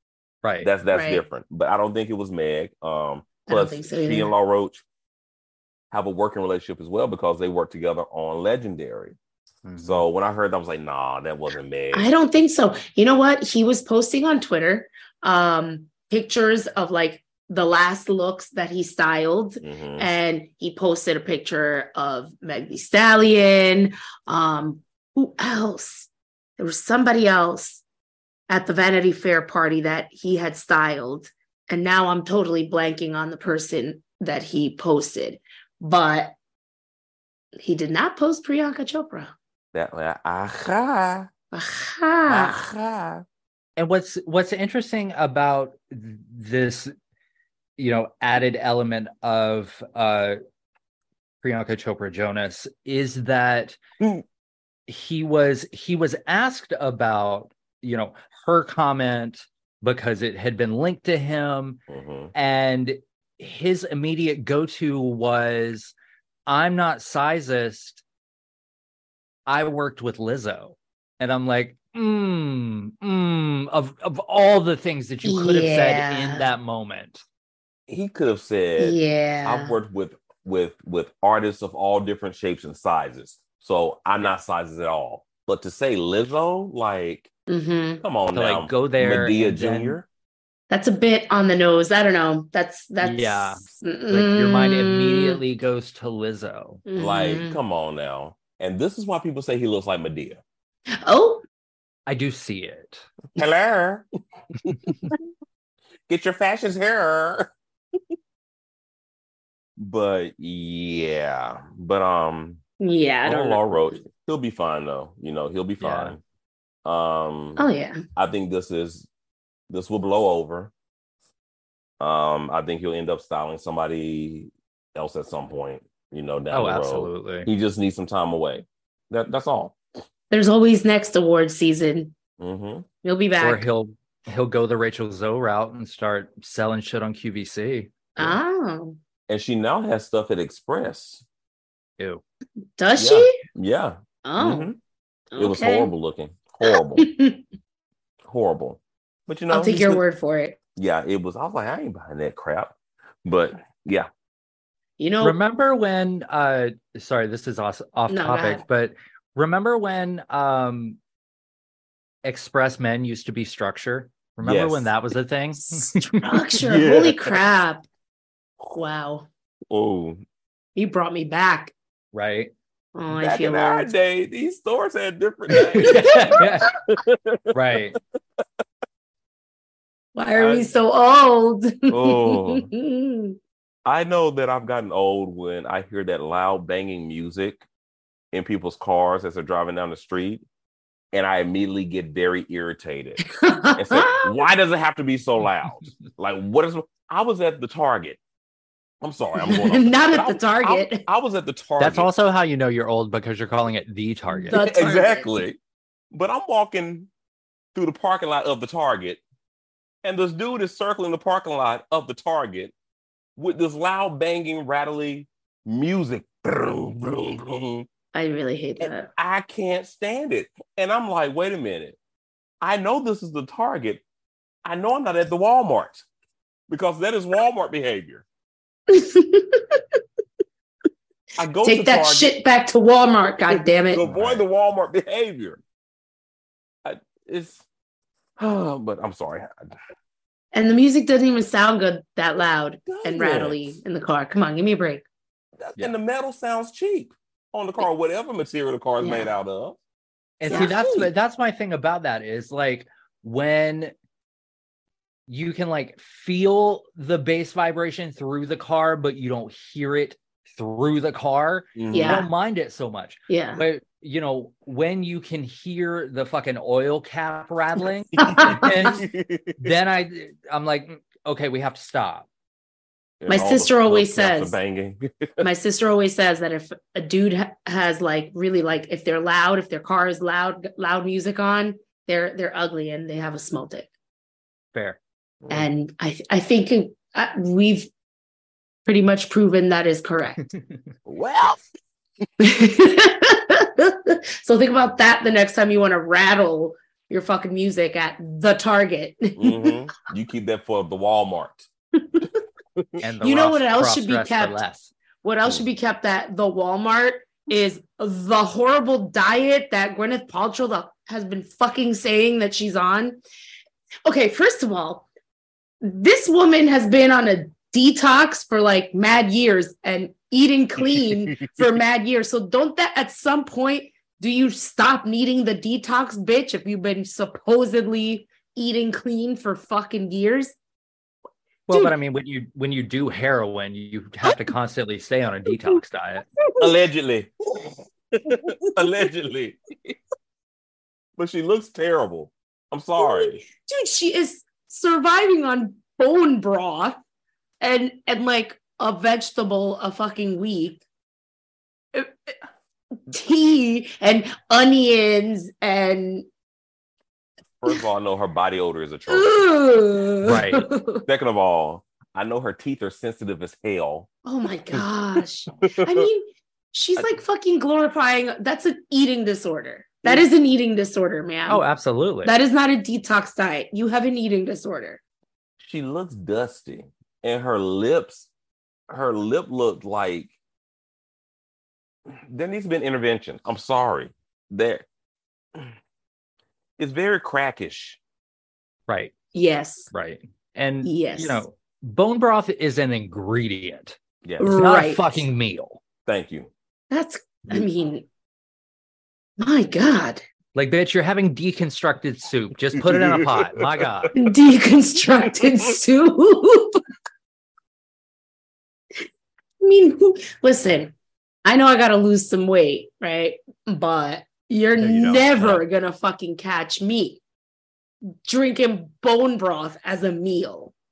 Right. That's that's Right. different. But I don't think it was Meg. Um, plus think so she and Law Roach have a working relationship as well because they work together on Legendary. Mhm. So when I heard that, I was like, nah, that wasn't Meg. I don't think so. You know what? He was posting on Twitter um pictures of like the last looks that he styled Mhm. and he posted a picture of Meg Thee Stallion. Um, who else? There was somebody else at the Vanity Fair party that he had styled, and now I'm totally blanking on the person that he posted, but he did not post Priyanka Chopra. That way, aha, Aha. aha. and what's what's interesting about this you know added element of uh Priyanka Chopra Jonas is that Mm. he was he was asked about you know her comment because it had been linked to him. Mhm. and his immediate go-to was i'm not sizist. I worked with lizzo. And i'm like mm, mm, of of all the things that you could have said in that moment He could have said, Yeah. "I've worked with with with artists of all different shapes and sizes, so I'm not sizes at all." But to say Lizzo, like, hmm come on To, now, like, go there Madea Jr. That's a bit on the nose. I don't know. That's that's Yeah. Like your mind Mm, immediately goes to Lizzo. Like, mhm. come on now. And this is why people say he looks like Madea. oh, I do see it. Hello. Get your fashions here. But yeah, but um, yeah, I don't on know. Law Roach, he'll be fine though. You know, he'll be Yeah. fine. Um, Oh yeah, I think this is this will blow over. Um, I think he'll end up styling somebody else at some point. You know, down Oh, the road. absolutely. He just needs some time away. That that's all. there's always next award season. hmm You'll be back, Or he'll he'll go the Rachel Zoe route and start selling shit on QVC. Oh, And she now has stuff at Express. Ew. does Yeah. she? Yeah, Oh, Mhm. it was horrible looking. Horrible, horrible. But you know, I'll take your good- word for it. Yeah, it was. I was like, I ain't buying that crap. But yeah, You know, Remember when uh sorry, this is off, off No, topic, but remember when um Express Men used to be structure? Remember Yes. when that was a thing? structure. Yeah. Holy crap! Wow, oh, you brought me back. right. Oh, I back feel in our old. day, these stores had different names. right. Why are I- we so old? Oh. I know that I've gotten old when I hear that loud banging music in people's cars as they're driving down the street, and I immediately get very irritated and say, "Why does it have to be so loud? Like, what is?" I was at the Target. I'm sorry, I'm going. Not at the I- I- Target. I, was at the Target. That's also how you know you're old because you're calling it the target. The- Target. exactly. But I'm walking through the parking lot of the Target, and this dude is circling the parking lot of the Target with this loud, banging, rattly music. I really hate And that. I can't stand it. And I'm like, wait a minute. I know this is the Target. I know I'm not at the Walmart because that is Walmart behavior. I go to Take that Target shit back to Walmart. God damn it! to avoid the Walmart behavior. I, it's, but I'm sorry. And the music doesn't even sound good that loud and Doesn't. rattly in the car. Come on, give me a break. Yeah. And the metal sounds cheap on the car, whatever material the car is Yeah. made out of. And Yeah. see, that's that's my thing about that is like when you can like feel the bass vibration through the car, but you don't hear it through the car. Mhm. Yeah. You don't mind it so much. Yeah. But you know, when you can hear the fucking oil cap rattling, then I I'm like, "Mm, okay, we have to stop. And My all the sister always flip says- banging. My sister always says that if a dude has like really like if they're loud, if their car is loud, loud music on, they're they're ugly and they have a small dick. Fair. And I I think uh, we've pretty much proven that is correct. well, so think about that the next time you want to rattle your fucking music at the Target. mhm. you keep that for the Walmart. And the You know Ross what else should be kept? less. What else should be kept at the Walmart is the horrible diet that Gwyneth Paltrow the- has been fucking saying that she's on. Okay, first of all, this woman has been on a detox for like mad years and eating clean for mad years. So don't that at some point do you stop needing the detox, bitch, if you've been supposedly eating clean for fucking years? Well, Dude. but I mean, when you when you do heroin, you have to constantly stay on a detox diet. Allegedly. Allegedly. but she looks terrible. I'm sorry. dude she is surviving on bone broth and and like a vegetable a fucking week tea and onions and First of all, I know her body odor is atrocious. Ugh. Right. Second of all, I know her teeth are sensitive as hell. oh my gosh i mean she's like fucking glorifying that's an eating disorder that is an eating disorder man Oh, absolutely. that is not a detox diet you have an eating disorder She looks dusty, and her lips, her lip looked like there needs to be an intervention. I'm sorry. There, it's very crackish. Right, Yes. right. And Yes. you know, bone broth is an ingredient. Yeah. It's not a fucking meal. Thank you. That's, I mean, my God. Like, bitch, you're having deconstructed soup. Just put it in a pot. My God. Deconstructed soup. I mean, listen, I know I got to lose some weight, right? But you're No, you don't. never going to fucking catch me drinking bone broth as a meal.